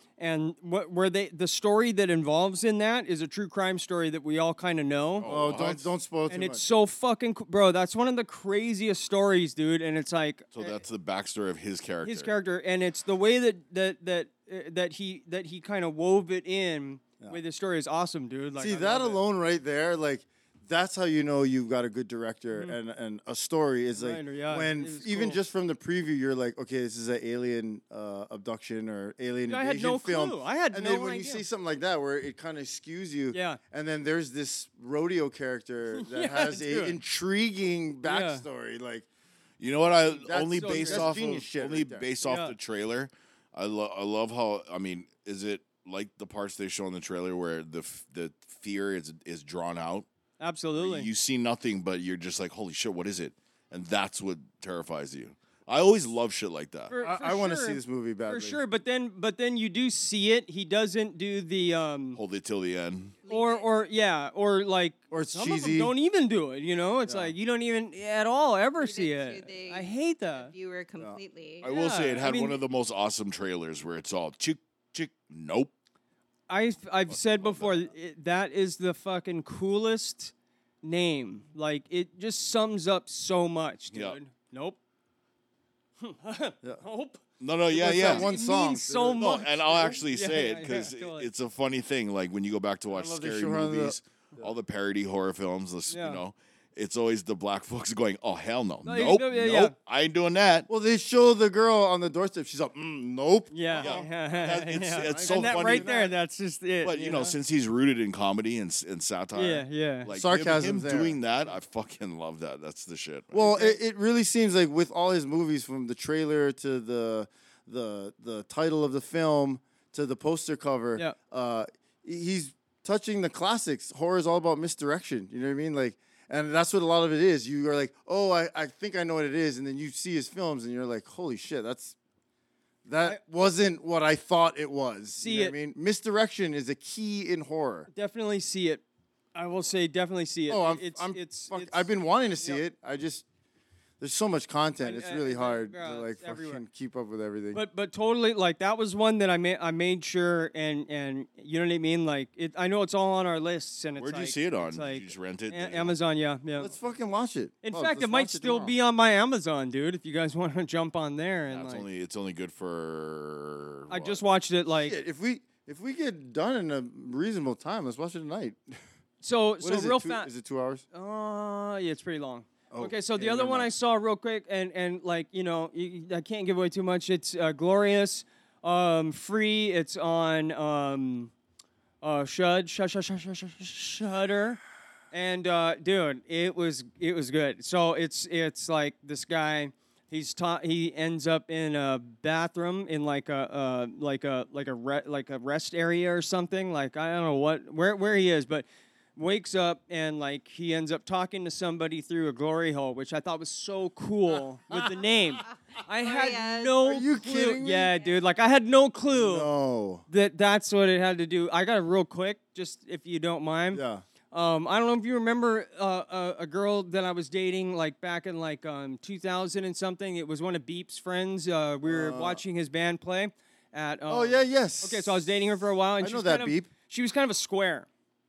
and what where they the story that involves in that is a true crime story that we all kind of know Oh, don't don't spoil too and it's much. so fucking co- bro that's one of the craziest stories dude and it's like So that's the backstory of his character. his character and it's the way that that that uh, that he that he kind of wove it in with his story is awesome dude like See I that love it. alone right there, like that's how you know you've got a good director and, and a story is like Writer, Mm-hmm. yeah, when it was even cool. just from the preview you're like okay this is an alien uh, abduction or alien Dude, I invasion had no film clue. I had and no then when you idea. see something like that where it kind of skews you Yeah. and then there's this rodeo character that Yeah, has a dude. intriguing backstory like You know what? I That's only so based great. off That's genius of, shit only right there. based off Yeah. the trailer. I love I love how I mean, is it like the parts they show in the trailer where the f- the fear is is drawn out? absolutely You see nothing, but you're just like, holy shit, what is it? And that's what terrifies you. I always love shit like that. For- I, for I want to see sure. this movie badly For sure, but then but then you do see it. He doesn't do the um Hold it till the end. or or yeah or like Or it's some of them cheesy. don't even do it. You know, it's like you don't even at all ever see it it. to the- I hate that. Viewer completely. I will say Yeah, it I had mean- one of the most awesome trailers where it's all chick chick. Nope. I I've said before it, that is the fucking coolest name. Like it just sums up so much, dude. Yeah. Nope. Nope. No, no, yeah, What's yeah. that one It song means so No, much. and I'll dude. actually Yeah, say yeah, it because yeah, totally. it's a funny thing. Like when you go back to watch love they scary show her the- movies, all the parody horror films, this, Yeah. you know, it's always the black folks going, "Oh hell no, No, you- nope, no, yeah, yeah. nope, I ain't doing that." well they show the girl on the doorstep she's like mm, nope yeah. That- it's- yeah. it's so and that funny. right there. That's just it. But you know, since he's rooted in comedy and, s- and satire, Yeah, yeah. like him- him, Sarcasm's there. doing that, I fucking love that. That's the shit. man. Well, it, it really seems like with all his movies, from the trailer to the the the title of the film to the poster cover, Yeah. uh, he's touching the classics. Horror is all about misdirection. You know what I mean? Like, and that's what a lot of it is. You are like, oh, I, I think I know what it is, and then you see his films, and you're like, holy shit, that's that wasn't what I thought it was. See you know it. what I mean? Misdirection is a key in horror. definitely see it. I will say definitely see it. Oh, I'm, it's, I'm it's, fuck- it's I've been wanting to see yeah. it. I just there's so much content. And- uh, It's and- really and- hard yeah, to like it's everywhere. fucking keep up with everything. But but totally like that was one that I made I made sure and and you know what I mean like it I know it's all on our lists and it's where'd you like- see it on? it's Did like you just rent it? A- Did you- Amazon yeah yeah. let's fucking watch it. in Well, fact, it let's might watch still tomorrow. be on my Amazon, dude. If you guys want to jump on there and That's like, only it's only good for. I what? just watched it like Shit, if we if we get done in a reasonable time, let's watch it tonight. so What so is real it? Two, fast. Is it two hours? Uh, yeah, it's pretty long. Oh, okay, so the yeah, other never one mind. I saw real quick, and and like you know, y- y- I can't give away too much. It's uh, glorious, um, free. It's on um, uh, Shud, Shud, Shud, Shud, Shud, Shud, Shudder, and uh, dude, it was it was good. So it's it's like this guy He's ta- he ends up in a bathroom in like a uh, like a like a re- like a rest area or something. Like I don't know what where where he is, but wakes up and like he ends up talking to somebody through a glory hole, which I thought was so cool with the name. I had no Are you clue. kidding me? Yeah, dude. Like I had no clue No. that that's what it had to do. I got it real quick, just if you don't mind. Yeah. Um, I don't know if you remember uh, a, a girl that I was dating like back in like um, 2000 and something. It was one of Beep's friends. Uh, we were Uh, watching his band play at. Uh, Oh, yeah, yes. Okay, so I was dating her for a while, and I she know was that kind of- Beep. She was kind of a square.